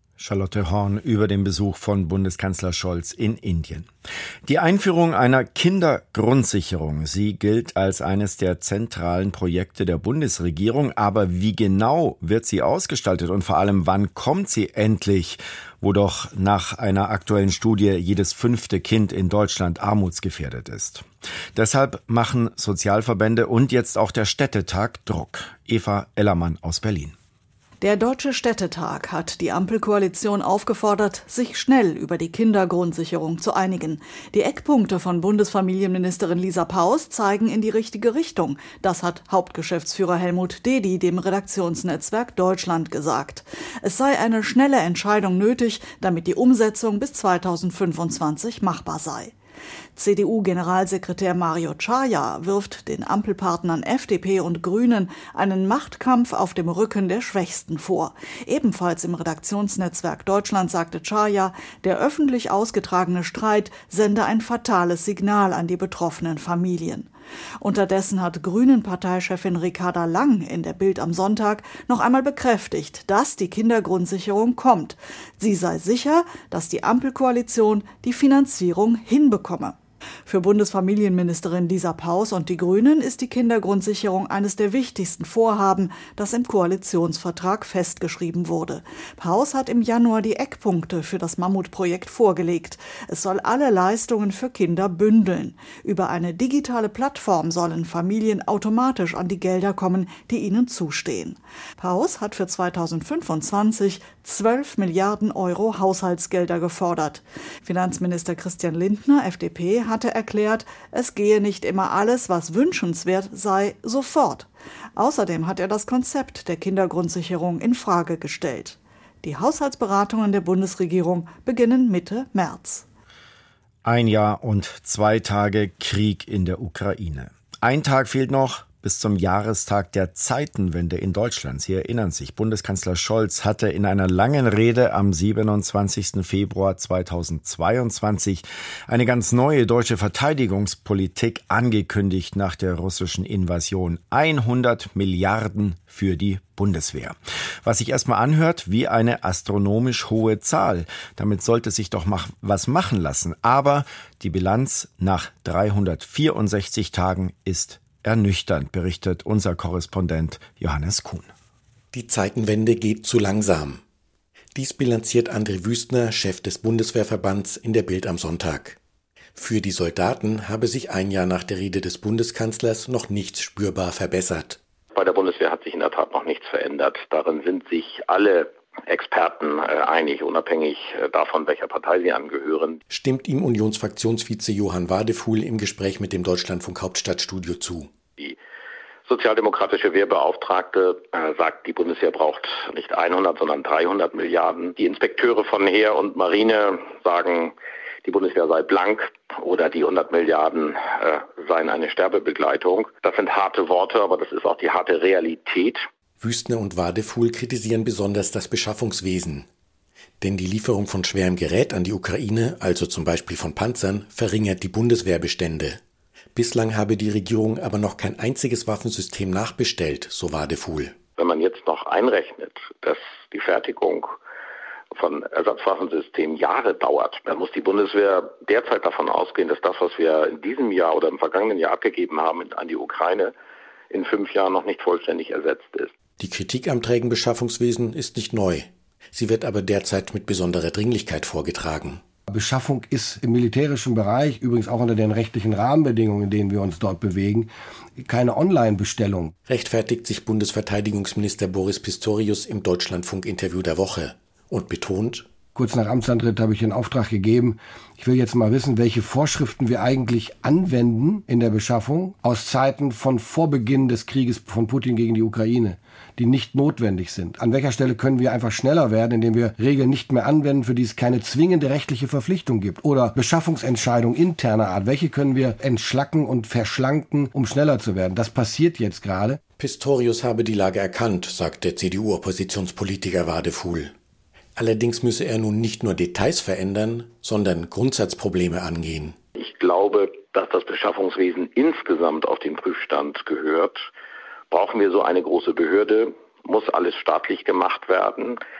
Charlotte Horn über den Besuch von Bundeskanzler Scholz in Indien. Die Einführung einer Kindergrundsicherung, sie gilt als eines der zentralen Projekte der Bundesregierung, aber wie genau wird sie ausgestaltet und vor allem wann kommt sie endlich, wo doch nach einer aktuellen Studie jedes fünfte Kind in Deutschland armutsgefährdet ist. Deshalb machen Sozialverbände und jetzt auch der Städtetag Druck. Eva Ellermann aus Berlin. Der Deutsche Städtetag hat die Ampelkoalition aufgefordert, sich schnell über die Kindergrundsicherung zu einigen. Die Eckpunkte von Bundesfamilienministerin Lisa Paus zeigen in die richtige Richtung. Das hat Hauptgeschäftsführer Helmut Dedi dem Redaktionsnetzwerk Deutschland gesagt. Es sei eine schnelle Entscheidung nötig, damit die Umsetzung bis 2025 machbar sei. CDU-Generalsekretär Mario Chaya wirft den Ampelpartnern FDP und Grünen einen Machtkampf auf dem Rücken der Schwächsten vor. Ebenfalls im Redaktionsnetzwerk Deutschland sagte Chaya, der öffentlich ausgetragene Streit sende ein fatales Signal an die betroffenen Familien. Unterdessen hat Grünen-Parteichefin Ricarda Lang in der Bild am Sonntag noch einmal bekräftigt, dass die Kindergrundsicherung kommt. Sie sei sicher, dass die Ampelkoalition die Finanzierung hinbekomme. Für Bundesfamilienministerin Lisa Paus und die Grünen ist die Kindergrundsicherung eines der wichtigsten Vorhaben, das im Koalitionsvertrag festgeschrieben wurde. Paus hat im Januar die Eckpunkte für das Mammutprojekt vorgelegt. Es soll alle Leistungen für Kinder bündeln. Über eine digitale Plattform sollen Familien automatisch an die Gelder kommen, die ihnen zustehen. Paus hat für 2025 12 Milliarden Euro Haushaltsgelder gefordert. Finanzminister Christian Lindner, FDP, hatte erklärt, es gehe nicht immer alles, was wünschenswert sei, sofort. Außerdem hat er das Konzept der Kindergrundsicherung in Frage gestellt. Die Haushaltsberatungen der Bundesregierung beginnen Mitte März. Ein Jahr und zwei Tage Krieg in der Ukraine. Ein Tag fehlt noch, bis zum Jahrestag der Zeitenwende in Deutschland. Sie erinnern sich, Bundeskanzler Scholz hatte in einer langen Rede am 27. Februar 2022 eine ganz neue deutsche Verteidigungspolitik angekündigt nach der russischen Invasion. 100 Milliarden für die Bundeswehr. Was sich erstmal anhört wie eine astronomisch hohe Zahl. Damit sollte sich doch mach was machen lassen. Aber die Bilanz nach 364 Tagen ist ernüchternd, berichtet unser Korrespondent Johannes Kuhn. Die Zeitenwende geht zu langsam. Dies bilanziert André Wüstner, Chef des Bundeswehrverbands, in der Bild am Sonntag. Für die Soldaten habe sich ein Jahr nach der Rede des Bundeskanzlers noch nichts spürbar verbessert. Bei der Bundeswehr hat sich in der Tat noch nichts verändert. Darin sind sich alle Experten äh, einig, unabhängig äh, davon, welcher Partei sie angehören. Stimmt ihm Unionsfraktionsvize Johann Wadefuhl im Gespräch mit dem Deutschlandfunk Hauptstadtstudio zu. Die sozialdemokratische Wehrbeauftragte äh, sagt, die Bundeswehr braucht nicht 100, sondern 300 Milliarden. Die Inspekteure von Heer und Marine sagen, die Bundeswehr sei blank oder die 100 Milliarden äh, seien eine Sterbebegleitung. Das sind harte Worte, aber das ist auch die harte Realität. Wüstner und Wadefuhl kritisieren besonders das Beschaffungswesen. Denn die Lieferung von schwerem Gerät an die Ukraine, also zum Beispiel von Panzern, verringert die Bundeswehrbestände. Bislang habe die Regierung aber noch kein einziges Waffensystem nachbestellt, so Wadefuhl. Wenn man jetzt noch einrechnet, dass die Fertigung von Ersatzwaffensystemen Jahre dauert, dann muss die Bundeswehr derzeit davon ausgehen, dass das, was wir in diesem Jahr oder im vergangenen Jahr abgegeben haben an die Ukraine, in fünf Jahren noch nicht vollständig ersetzt ist. Die Kritik am trägen Beschaffungswesen ist nicht neu. Sie wird aber derzeit mit besonderer Dringlichkeit vorgetragen. Beschaffung ist im militärischen Bereich, übrigens auch unter den rechtlichen Rahmenbedingungen, in denen wir uns dort bewegen, keine Online-Bestellung. Rechtfertigt sich Bundesverteidigungsminister Boris Pistorius im Deutschlandfunk-Interview der Woche und betont, Kurz nach Amtsantritt habe ich den Auftrag gegeben, ich will jetzt mal wissen, welche Vorschriften wir eigentlich anwenden in der Beschaffung aus Zeiten von Vorbeginn des Krieges von Putin gegen die Ukraine die nicht notwendig sind? An welcher Stelle können wir einfach schneller werden, indem wir Regeln nicht mehr anwenden, für die es keine zwingende rechtliche Verpflichtung gibt? Oder Beschaffungsentscheidungen interner Art, welche können wir entschlacken und verschlanken, um schneller zu werden? Das passiert jetzt gerade. Pistorius habe die Lage erkannt, sagt der CDU-Oppositionspolitiker Wadefuhl. Allerdings müsse er nun nicht nur Details verändern, sondern Grundsatzprobleme angehen. Ich glaube, dass das Beschaffungswesen insgesamt auf den Prüfstand gehört brauchen wir so eine große Behörde, muss alles staatlich gemacht werden.